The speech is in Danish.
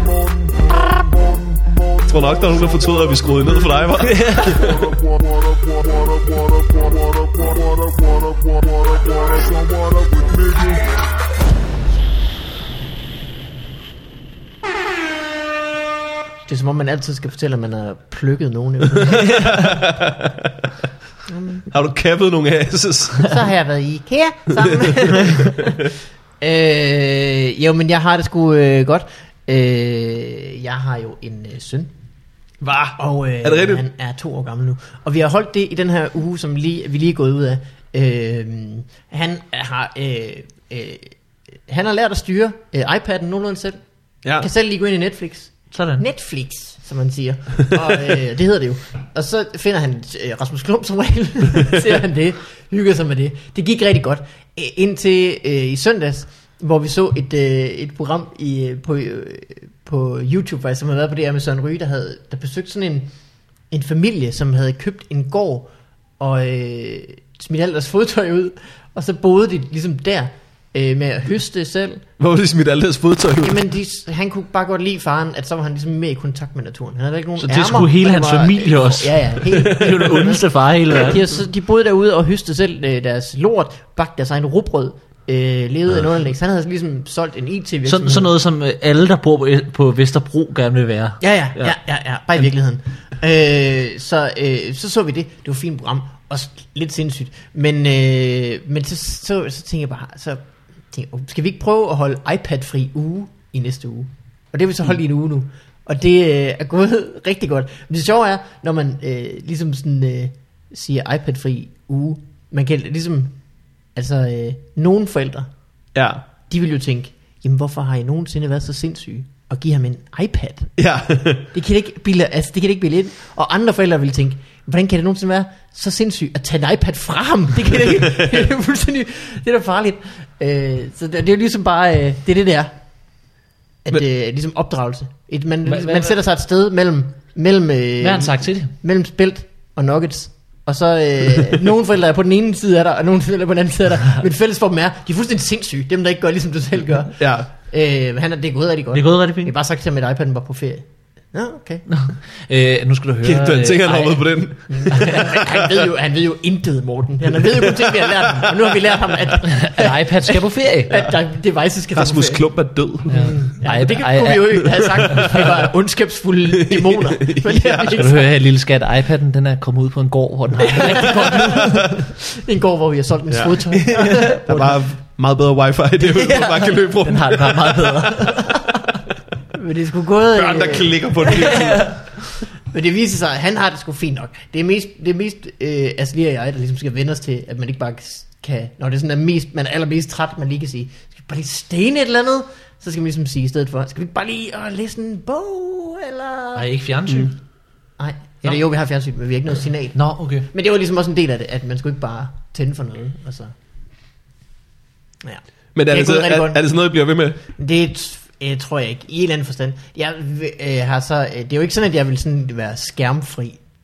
Jeg tror nok, der er nogen, der fortryder, at vi skruede ned for dig, var. Det er som om, man altid skal fortælle, at man har plukket nogen. jo. Har du kappet nogle asses? Så har jeg været i IKEA sammen. øh, jo, men jeg har det sgu øh, godt. Øh, jeg har jo en øh, søn. Var. Og øh, Er det rigtigt? han er to år gammel nu. Og vi har holdt det i den her uge, som lige, vi lige er gået ud af. Øh, han har... Øh, øh, han har lært at styre øh, iPad'en nogenlunde selv. Ja. Kan selv lige gå ind i Netflix. Sådan. Netflix, som man siger. Og øh, det hedder det jo. Og så finder han øh, Rasmus Klump som regel. ser han det. Hygger sig med det. Det gik rigtig godt. Øh, indtil øh, i søndags, hvor vi så et, øh, et program i, øh, på, øh, på YouTube, faktisk, som havde været på det her med Søren Ryge, der havde der besøgte sådan en, en familie, som havde købt en gård og øh, smidt alt deres fodtøj ud. Og så boede de ligesom der øh, med at høste selv. Hvor var det smidt alle deres fodtøj ud? Jamen, de, han kunne bare godt lide faren, at så var han ligesom mere i kontakt med naturen. Han havde ikke nogen Så det ærmer, skulle hele men hans var- familie også? Ja, ja. Helt, Det er jo den ondeste far i hele de, har verden. så, de boede derude og høstede selv øh, deres lort, bagte deres egen rugbrød, øh, levede af en underlægs. Han havde ligesom solgt en IT-virksomhed. Sådan, sådan noget, som øh, alle, der bor på- på Vesterbro, gerne vil være. Ja, ja, ja, ja, ja, bare i virkeligheden. Øh, så, øh, så så vi det. Det var et fint program. Også lidt sindssygt. Men, øh, men så, så, så tænkte jeg bare, så tænkte, jeg, skal vi ikke prøve at holde iPad-fri uge i næste uge? Og det har vi så holdt i en uge nu. Og det øh, er gået rigtig godt. Men det sjove er, når man øh, ligesom sådan, øh, siger iPad-fri uge, man kan ligesom, altså øh, nogle forældre, Ja. de vil jo tænke, jamen hvorfor har I nogensinde været så sindssyge og give ham en iPad? Ja. Det kan det ikke bilde, altså det kan det ikke bilde ind. Og andre forældre ville tænke, hvordan kan det nogensinde være så sindssygt at tage en iPad fra ham? Det kan det ikke. det er fuldstændig, det er da farligt. Øh, så det, det, er jo ligesom bare, øh, det er det, det er. At, Men- øh, ligesom opdragelse. Et, man, Hva- hva- man sætter sig et sted mellem, mellem, øh, Hvad har han sagt til det? mellem spelt og nuggets. Og så øh, nogle forældre er på den ene side af dig, og nogle forældre er på den anden side af dig. Men fælles for dem er, de er fuldstændig sindssyge. Dem, der ikke gør, ligesom du selv gør. Ja. Øh, men han er, det er gået rigtig godt. Det er gået rigtig Jeg har fint. bare sagt til ham, at iPad'en var på ferie. Nå, okay. Øh, nu skal du høre... Kæft, jeg tænker, han øh, hoppede på den. han, han, ved jo, han ved jo intet, Morten. Han ved jo kun ting, vi har lært ham. Og nu har vi lært ham, at, ej, at iPad skal på ferie. at der devices skal Rasmus tage på ferie. Klump er død. Ja. Ja, det kunne vi jo ikke have sagt, hvis vi var ondskabsfulde dæmoner. Men det har vi Skal ikke du høre her, lille skat, iPad'en den er kommet ud på en gård, hvor den har det rigtig godt. sagt. En går, hvor vi har solgt en Ja. fodtøj. Der var meget bedre wifi i det, hvor man bare kan løbe rundt. Den har det bare meget bedre. Men det skulle gået... Børn, der øh, klikker på den hele tiden. Men det viser sig, at han har det sgu fint nok. Det er mest, det er mest øh, altså lige og jeg, der ligesom skal vende os til, at man ikke bare kan... Når det er sådan, at mest, man er allermest træt, man lige kan sige, skal vi bare lige stene et eller andet? Så skal man ligesom sige i stedet for, skal vi ikke bare lige øh, læse en bog, eller... Nej, ikke fjernsyn. Mm. Nej. Eller jo, vi har fjernsyn, men vi har ikke noget signal. Nå, okay. Men det var ligesom også en del af det, at man skulle ikke bare tænde for noget. Og så. Ja. Men er Det er det, så, gået rigtig er, godt. er det sådan noget, I bliver ved med? Det t- øh, tror jeg ikke, i en eller anden forstand. Jeg øh, har så, øh, det er jo ikke sådan, at jeg vil sådan være skærmfri.